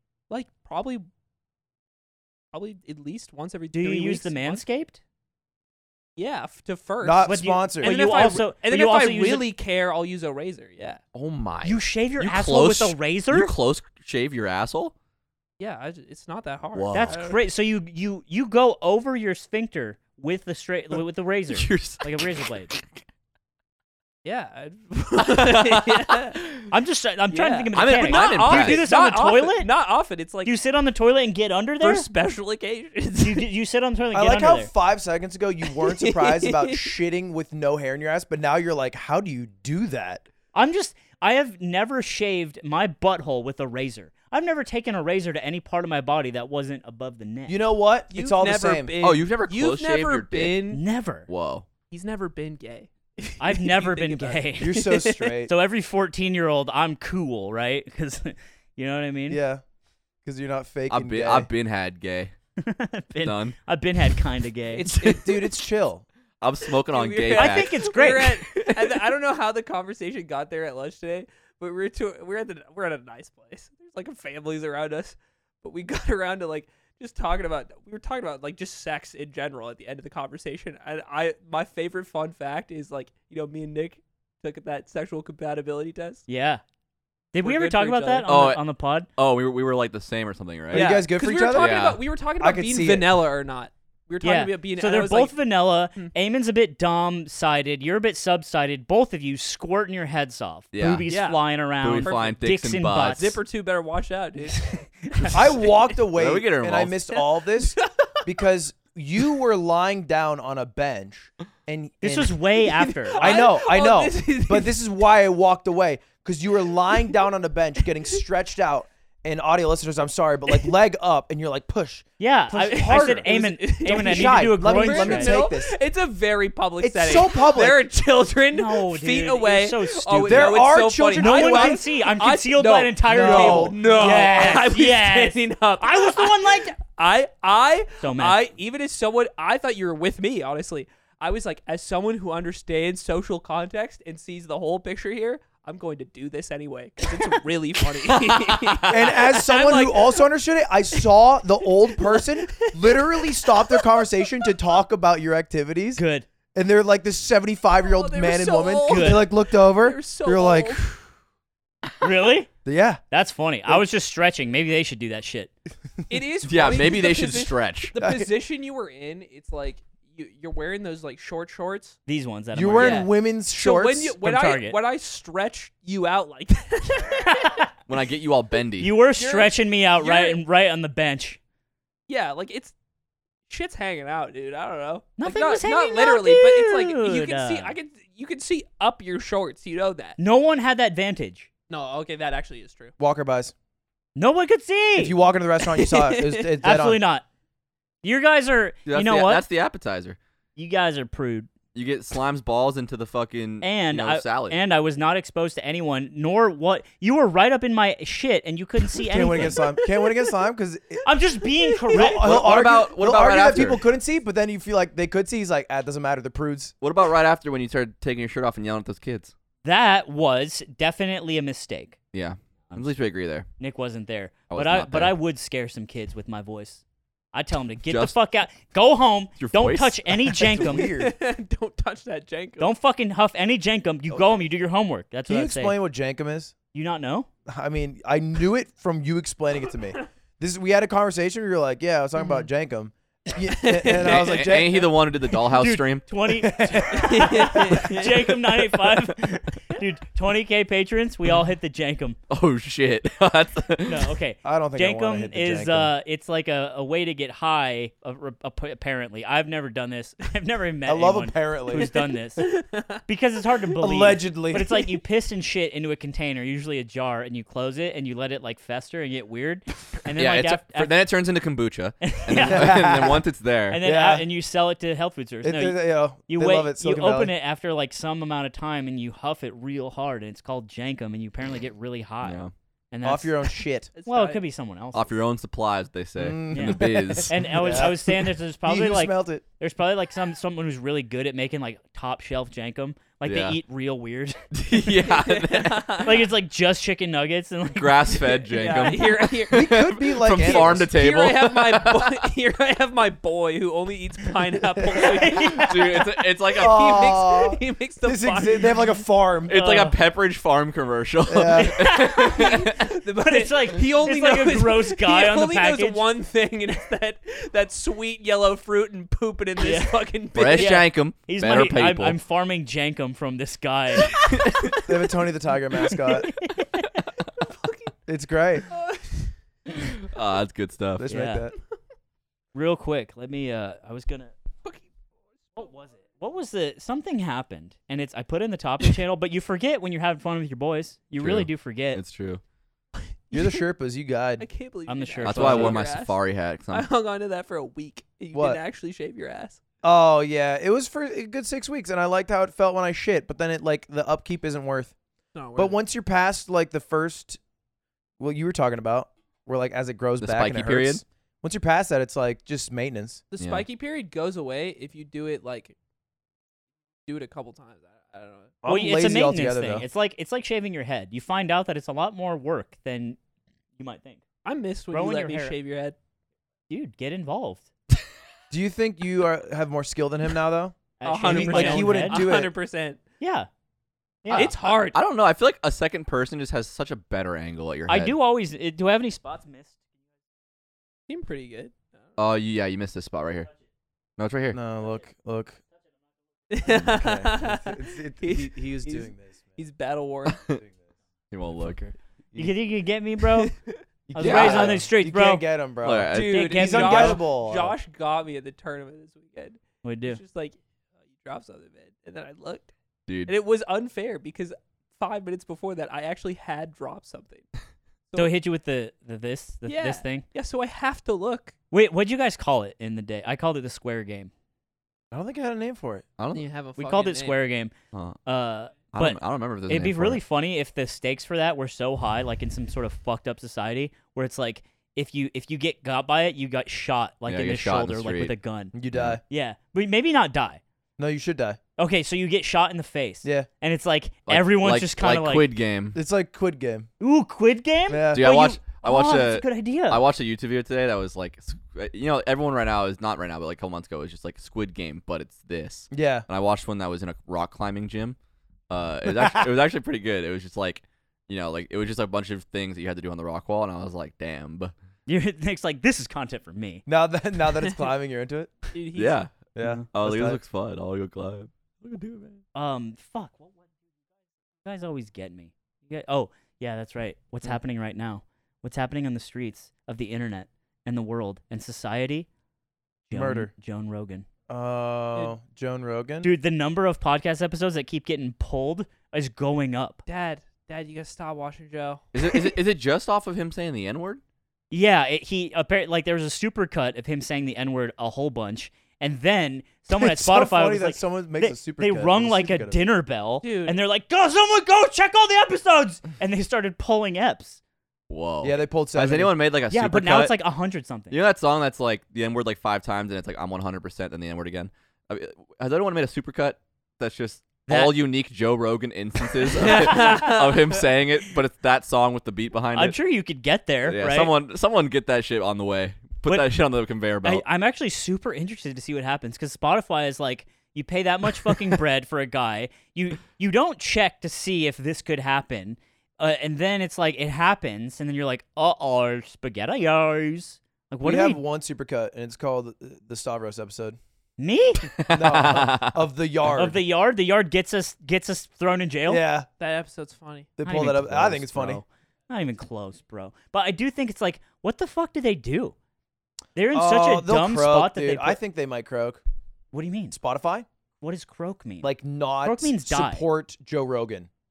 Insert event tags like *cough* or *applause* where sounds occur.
like probably probably at least once every. Do you three use weeks, the once- manscaped? Yeah, f- to first. Not But do you- sponsored. but and then you if I- also- but and then you if also I use a- really care, I'll use a razor. Yeah, Oh my. You shave your You asshole close- with a razor? You close shave your asshole? yeah. I j- it's not that hard. Whoa. That's I- crazy. So you you you go over your sphincter with the straight with the razor, *laughs* You're s- like a razor blade. Yeah. *laughs* I- yeah. I'm just I'm trying to Yeah. think of the I mechanics. mean, but not do you impressed. do this on the Not often- toilet? Not often. It's like do you sit on the toilet and get under there? for special occasions. *laughs* you, you sit on the toilet and I get like under how there. five seconds ago you weren't surprised *laughs* about shitting with no hair in your ass, but now you're like, how do you do that? I'm just I have never shaved my butthole with a razor. I've never taken a razor to any part of my body that wasn't above the neck. You know what? You've it's all the never same. Been, Oh, you've never You've close shaved never your dick? been. never. *laughs* Whoa. He's never been gay. *laughs* I've never been gay. *laughs* You're so straight. so every 14 year old, I'm cool, right? *laughs* Because you know what I mean. yeah, because you're not fake. I've and been gay. I've been had gay. *laughs* I've been, Done. I've been had kind of gay. It's it, *laughs* dude. It's chill. *laughs* I'm smoking on We gay. were- I pack. think it's We great. were at, and I don't know how the conversation got there at lunch today, but we were to we we're at the we're at a nice place. There's like families around us, but we *laughs* got around to like just talking about we were talking about like just sex in general at the end of the conversation. And I my favorite fun fact is like you know me and Nick took that sexual compatibility test. yeah. Did we We're ever good talk for about each that other. on, Oh, the, on the pod? Oh, we were, we were like the same or something, right? you guys good 'cause for we each were other? Talking Yeah. about, we were talking I about could being see it. vanilla or not. We were talking Yeah. about being. so and I they're was both like, vanilla. Hmm. Eamon's a bit dom sided. You're a bit subsided. Both of you squirting your heads off. Yeah. Boobies Yeah. flying Booty around. flying Dicks dicks and and butts. butts. zipper two better watch out, dude. *laughs* *laughs* I walked away Well, we get her and I involved. missed all this because you were lying down on a bench and This and- was *laughs* way after. I know, I Oh, know. this is- but this is why I walked away because you were lying down on a bench, getting stretched out. And audio listeners, I'm sorry, but like leg up, and you're like push. Yeah, Push I, *laughs* I harder. said, Eamon, It was- Eamon, don't I be need shy. to do a Let me- groin let me stretch. take Vanilla? this. It's a very public It's setting. so public. There are children No, dude, feet it's away. so Oh, stupid. There no, it's are so children- No I funny. one was- can see. I'm I- concealed no, by an entire no, table. No, yes, I was yes. standing up. I was the one like that. I, I, So mad. I, even as someone, I thought you were with me. Honestly, I was like, as someone who understands social context and sees the whole picture here, I'm going to do this anyway because *laughs* it's really funny. *laughs* And as someone who like- also understood it, I saw the old person literally stop their conversation to talk about your activities. Good. And they're like this 75 year Oh, old they were man and so woman. old. They like looked over. They were so You're like, old. Really? yeah. That's funny. I was just stretching. Maybe they should do that shit. *laughs* it is. *laughs* yeah, funny maybe the they should position- stretch. The position you were in, it's like you, you're wearing those like short shorts. These ones that I'm You're wearing wearing. women's shorts. So when you when from I Target. when I stretch you out like that, *laughs* When I get you all bendy. You were stretching me out right you're- and right on the bench. yeah, like it's shit's hanging out, dude. I don't know. Like, Nothing not, was not hanging out, literally, but it's like you dude. can see I can you can see up your shorts. You know that? No one had that vantage. No, okay, that actually is true. *laughs* Walker buys. No one could see. If you walk into the restaurant, you saw *laughs* it. It was- it's dead Absolutely on. not. You guys are. Dude, that's you know the, what? That's the appetizer. You guys are prude. You get slimes balls into the fucking and you know, I, salad. and I was not exposed to anyone, nor what you were right up in my shit, and you couldn't see *laughs* Can't anything. win against slime. Can't win against slime *laughs* because I'm just *laughs* being correct. What- what about- what he'll about right argue after? that people couldn't see, but then you feel like they could see. He's like, ah, it doesn't matter. The prudes. what about right after when you started taking your shirt off and yelling at those kids? that was definitely a mistake. Yeah, at least we agree there. Nick wasn't there, I was but I not but there. I would scare some kids with my voice. I tell them to get Just- the fuck out, go home, Your don't voice? touch *laughs* any jankum, Weird. Don't touch that jank. don't fucking huff any jankum. You go home, you do your homework. That's Can what you I explain say. what jankum is? You not *laughs* know? I mean, I knew it from you explaining it *laughs* to me. This is, we had a conversation. Where you were like, "Yeah, I was talking about Mm-hmm. Jankum," *laughs* Yeah, and, and I was like, A- ain't he "Jankum." the one who did the dollhouse Dude, stream? *laughs* 20 *laughs* Jankum 985. Dude, 20k patrons, we all hit the jankum. Oh shit! *laughs* That's- No, okay. I don't think I want to Jankum hit the is Jankum. uh, it's like a, a way to get high. uh, r- app- Apparently, I've never done this. *laughs* I've never met I love anyone apparently. *laughs* who's done this *laughs* because it's hard to believe. Allegedly. but it's like you piss and shit into a container, usually a jar, and you close it and you let it like fester and get weird, and then yeah, like it's a- af- *laughs* for- af- then it turns into kombucha, and then, *laughs* *laughs* and then once it's there, and then Yeah. out- and you sell it to health food stores. *laughs* It- no, it- you- you know, you they wait. love it. you Silicon open Valley. it after like some amount of time, and you huff it real hard, and it's called jankum, and you apparently get really hot. Yeah. And that's, off your own shit. well, it could be someone else. off your own supplies, they *laughs* say Mm. in Yeah. the biz. And I was Yeah. I was saying that *laughs* there's *laughs* He probably who like smelt it. there's probably like some someone who's really good at making like top shelf jankum. Like Yeah. they eat real *laughs* weird. *laughs* *laughs* yeah, like it's like just chicken nuggets and like grass fed Yeah, *laughs* jankum here, *laughs* here, We could be like *laughs* from animals. farm to here table. I have my boy, *laughs* here I have my boy who only eats *laughs* pineapple. So he, *laughs* he makes, *laughs* Dude, it's, a, it's like Oh, a Aw. he makes the This fire- exi- *laughs* they have like *laughs* a farm. it's like Uh. a Pepperidge Farm commercial. Yeah. but it's like He only it's like knows, a gross guy *laughs* he on the only knows package. one thing, and it's that that sweet yellow fruit and pooping in this Yeah. fucking bitch. *laughs* Fresh Yeah. jankum, He's better my, I'm, people. I'm farming jankum from this *laughs* guy. they have a Tony the *laughs* Tiger mascot. it's great. Ah, that's good stuff. Let's Yeah. make that. Real quick, let me. Uh, I was gonna. What was it? What was the something happened? And it's I put in the topic channel, but you forget when you're having fun with your boys. You really True. do forget. It's true. You're the Sherpas. You *laughs* I guide. can't believe I'm you the didn't sheriff. That's Sure. why I Yeah. wore my Your ass. safari hat. 'cause I I'm- hung on to that for a week. You What? didn't actually shave your ass. Oh yeah, it was for a good six weeks, and I liked how it felt when I shit. But then it like the upkeep isn't worth. But once you're past like the first, what you were talking about, where like as it grows The back and spiky it hurts. period? Once you're past that, it's like just maintenance. the Yeah. spiky period goes away if you do it like do it a couple times. I, I don't know. well, I'm it's lazy a maintenance altogether thing. though. It's like it's like shaving your head. You find out that it's a lot more work than you might think. I missed when Growing you let your me hair- shave your head. Dude, get involved. Do you think you are have more skill than him *laughs* now though? At A shaving hundred your Like, percent. he own wouldn't head. do it. A hundred percent. Yeah. Yeah. It's hard. *laughs* I don't know. I feel like a second person just has such a better angle at your I head. do always. uh, Do I have any spots missed? Seemed pretty good. *laughs* Oh, you- yeah, you missed this spot right here. No, it's right *laughs* here. No, look, *laughs* look. It's- it's- He's- he, he was he's- doing *laughs* this. man. He's battle war. You won't look. You think you can get me, *laughs* bro? *laughs* I was Yeah. raised on these you streets, bro. can't get him, bro. Look, I- Dude, Can't he's get me, Josh, unguidable. Josh got me at the tournament this weekend. we do. He's just like, oh, you dropped something, man. And then I looked, dude. and it was unfair because five minutes before that, I actually had dropped something. So it hit you with the, the this the, Yeah. this thing. Yeah, so I have to look. Wait, what'd you guys call it in the day? I called it the square game. I don't think I had a name for it. I don't. You have a We called it fucking name. square game. uh, Uh, I but don't, I don't remember if there's a It'd be name for really it. funny if the stakes for that were so high, like in some sort of fucked up society where it's like if you if you get got by it, you got shot like Yeah, in you the get shot in the shoulder, like with street. a gun. You die. Yeah, but maybe not die. No, you should die. Okay, so you get shot in the face. Yeah, and it's like, Like- everyone's like- just kind of like, quid game. it's like quid game. ooh, quid game. Yeah. Dude, I Oh, you- watched. I watched oh, a. that's a good idea. I watched a YouTube video today that was like, s- you know, everyone right now is not right now, but like a couple months ago, it was just like Squid Game, but it's this. Yeah. And I watched one that was in a rock climbing gym. Uh, *laughs* it was actually, it was actually pretty good. It was just like, you know, like it was just a bunch of things that you had to do on the rock wall, and I was like, damn. *laughs* b- You're, *laughs* Nick's like, this is content for me. Now that *laughs* now that it's climbing, you're into it. Dude, he's- Yeah. Yeah. Oh, like, That's this tight. looks fun. I'll go climb. Look at it, man. Um, fuck. What, what you guys always get me? You guys, oh, yeah, that's right. What's happening right now? What's happening on the streets of the internet and the world and society? Joan, Murder. Joan Rogan. Oh, Joan Rogan. Dude, the number of podcast episodes that keep getting pulled is going up. Dad, Dad, you gotta stop watching Joe. Is it, is it is it just off of him saying the N word? Yeah, it, he apparently like there was a supercut of him saying the n word a whole bunch, and then someone at It's so Spotify funny was that like, someone makes they, a super they cut. rung It's like super a good. dinner bell, Dude. and they're like, "Go, someone go check all the episodes," and they started pulling eps. Whoa. Yeah, they pulled. 70. Has anyone made like a yeah, but now supercut? it's like a hundred something. You know that song that's like the N word like five times and it's like I'm 100% and the N word again? I mean, has anyone made a supercut that's just That- all unique Joe Rogan *laughs* instances of, him, of him saying it, but it's that song with the beat behind I'm it? sure you could get there, yeah, right? someone someone get that shit on the way. Put But- that shit on the conveyor I, belt. I'm actually super interested to see what happens because Spotify is like, you pay that much fucking bread for a guy, you you don't check to see if this could happen, uh, and then it's like it happens, and then you're like, uh oh, spaghettios. Like what we do have we? one super cut, and it's called uh, the Stavros *laughs* episode Me no, of the yard. of the yard. The yard gets us gets us thrown in jail. yeah, *laughs* That episode's funny. they Not pull even that up. I close, think it's funny. bro. Not even close, bro. But I do think it's like, what the fuck do they do? They're in Oh, such a they'll dumb croak, spot that dude. they. Put, I think they might croak. what do you mean? Spotify, What does croak mean? like not Croak means die. support Joe Rogan.